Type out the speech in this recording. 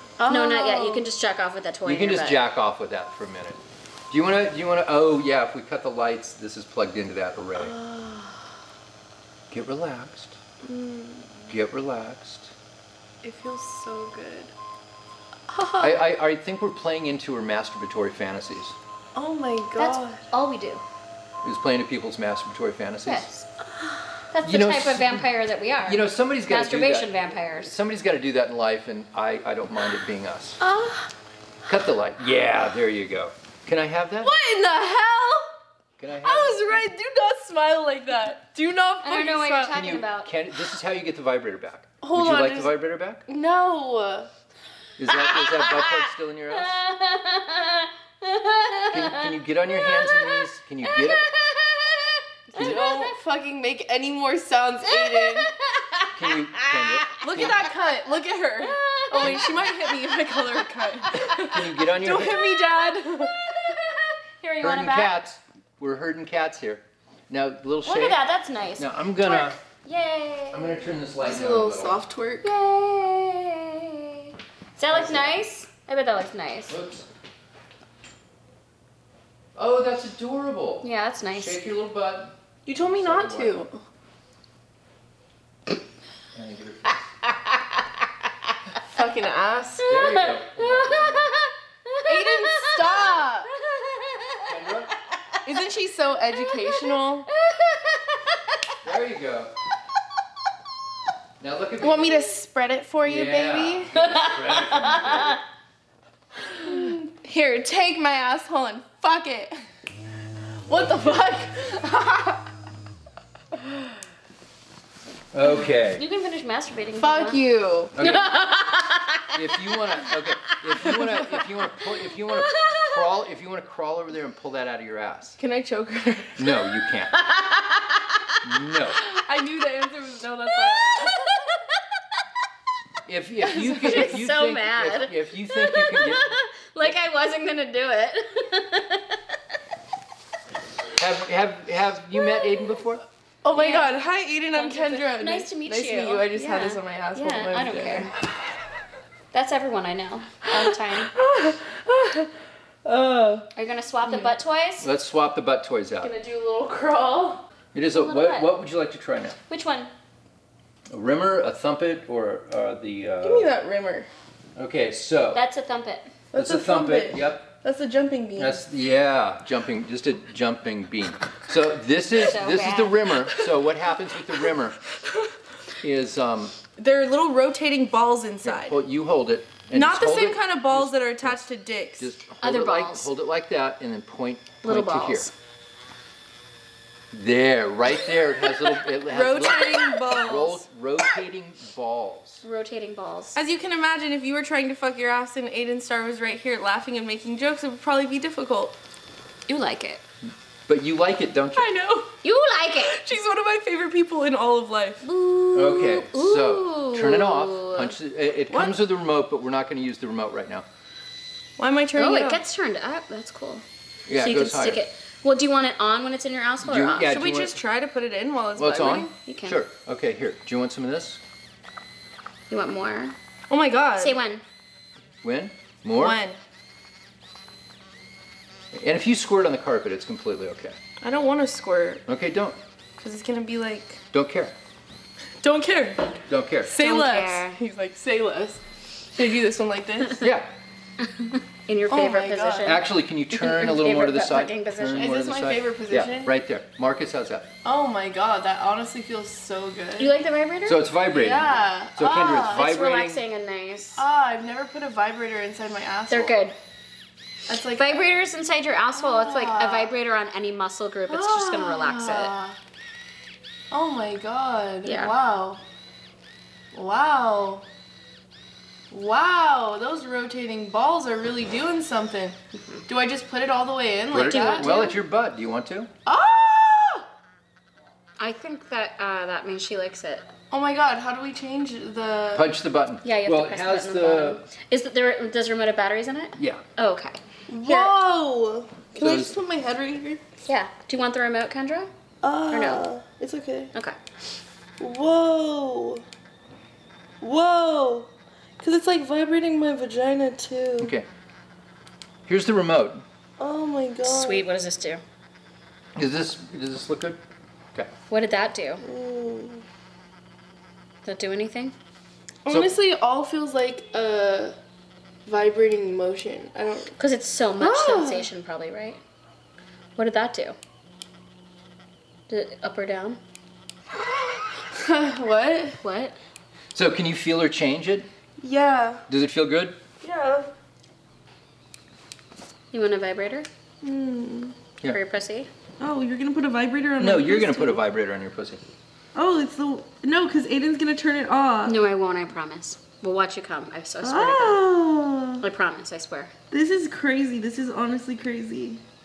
No, not yet. You can just jack off with that toy. You in can your just butt. jack off with that for a minute. Do you wanna? Do you wanna? Oh yeah. If we cut the lights, this is plugged into that array. Get relaxed. Mm. Get relaxed. It feels so good. I, I, I think we're playing into her masturbatory fantasies. Oh my That's god. all we do. Who's playing to people's masturbatory fantasies? Yes. That's the You know, type of s- vampire that we are. You know, somebody's got to do that. masturbation vampires. Somebody's got to do that in life, and I, I don't mind it being us. Uh. Cut the light. Yeah, there you go. Can I have that? What in the hell? Can I have that? I was right. Do not smile like that. Do not I fucking don't know what you're smile. talking You about. can- this is how you get the vibrator back. Hold Would you on, like the there's- vibrator back? no. Is that, is that butt plug still in your ass? Can, can you get on your hands and knees? Can you get it? Don't fucking make any more sounds, Aiden. Can you, can you, Look at that cut. Look at her. Oh wait, she might hit me if I call her a cut. can you get on your Don't hands? hit me, Dad. Here, you want Herding it back? cats. We're herding cats here. Now, little shake. Look at that. That's nice. Now I'm gonna Yay. I'm gonna turn this light down. A a little little. soft twerk. Yay. Does that look nice? I bet that looks nice. Oops. Oh, that's adorable. Yeah, that's nice. Shake your little butt. You told me not to. And give it- Fucking ass. There you go. Aiden, stop. Kendra, Isn't she so educational? There you go. Now look at me. Want me to spread it for you, Yeah. baby? Right Here, take my asshole and fuck it. What the fuck? from you. Okay. You can finish masturbating. if fuck you. you. If you wanna, okay. If you wanna, if you wanna, pull, if you wanna crawl, if you wanna crawl over there and pull that out of your ass. Can I choke her? No, you can't. No. I knew the answer was no. That's why. If, if you can, if She's you so think, mad. If, if you think you can get like I wasn't gonna do it. Have have have you met Aiden before? Oh my god. Hi, Aiden. I'm Kendra. Nice to meet nice you. Nice to meet you. I just had Yeah. this on my asshole. yeah, I don't care. That's everyone I know. All the time. care. oh. Are you gonna swap the butt toys? Let's swap the butt toys out. Gonna do a little crawl. It is a What what, about? what would you like to try now? Which one? A rimmer, a thumpet, or uh, the? Uh... Give me that rimmer. Okay, so That's a thump it. that's, a thumpet. thumpet. Yep. That's a jumping bean. That's yeah, jumping, just a jumping bean. So this is So this is the bad. rimmer. So what happens with the rimmer is um, They're little rotating balls inside. well, you hold it. And Not just the hold same it- kind of balls that are attached to dicks. Just hold Other it like, balls. Hold it like that, and then point Little point to balls. here. There, right there. It has little. It has rotating Little, roll, balls. rotating balls. Rotating balls. As you can imagine, if you were trying to fuck your ass and Aiden Star was right here laughing and making jokes, it would probably be difficult. You like it. But you like it, don't you? I know. You like it. She's one of my favorite people in all of life. Okay, so turn it Ooh. off. Punch the, it, it What? comes with a remote, but we're not going to use the remote right now. Why am I turning Oh, it it off? gets turned up. That's cool. Yeah, so it you goes can stick higher. it. Well, do you want it on when it's in your asshole Do or you- off? yeah, Should do we you want- just try to put it in while it's Well, it's vibrating? on. You can. Sure. Okay, here. Do you want some of this? You want more? Oh my god. Say when. When? More? When? And if you squirt on the carpet, it's completely okay. I don't want to squirt Okay, don't. because it's gonna be like. Don't care. Don't care. Don't care. Say Don't less. care. He's like, say less. They do this one like this. Yeah. In your Oh favorite my God. position. Actually, can you turn a little more to the Favorite side? fucking Turn position. more Is to this the my side. favorite Yeah, position? right there. Marcus, how's that? Oh my god, that honestly feels so good. You like the vibrator? So it's vibrating. Yeah. So Kendra, it's Ah. Oh, it's vibrating. relaxing and nice. ah, I've never put a vibrator inside my ass. They're good. That's like. Vibrators inside your asshole. It's like a vibrator on any muscle group. It's just gonna relax it. Ah. Oh my god. Yeah. Wow. Wow. Wow, those rotating balls are really doing something. Mm-hmm. Do I just put it all the way in like Put it- that? well, it's your butt. Do you want to? Ah! I think that uh, that means she likes it. Oh my god, how do we change the Punch the button. Yeah, you have well, to press it has the button. on the bottom. Is that there? Does the remote have batteries in it? Yeah. Oh, okay. Whoa! Can I Those- just put my head right here? Yeah. Do you want the remote, Kendra? Uh, no. It's okay. Okay. Whoa! Whoa! Because it's like vibrating my vagina too. Okay. Here's the remote. Oh my god. Sweet. What does this do? Does this does this look good? Okay. What did that do? Did it do anything? Honestly, it all feels like a vibrating motion. I don't. Because it's so much Ah. sensation, probably, right? What did that do? Did it up or down? what? What? So can you feel or change it? Yeah. Does it feel good? Yeah. You want a vibrator Yeah. for your pussy? Oh, you're gonna put a vibrator on No, you're gonna put a vibrator on your pussy. Oh, it's the no, because Aiden's gonna turn it off. No, I won't. I promise. We'll watch you come. I, s- I swear to Oh, God. I promise. I swear. this is crazy. This is honestly crazy.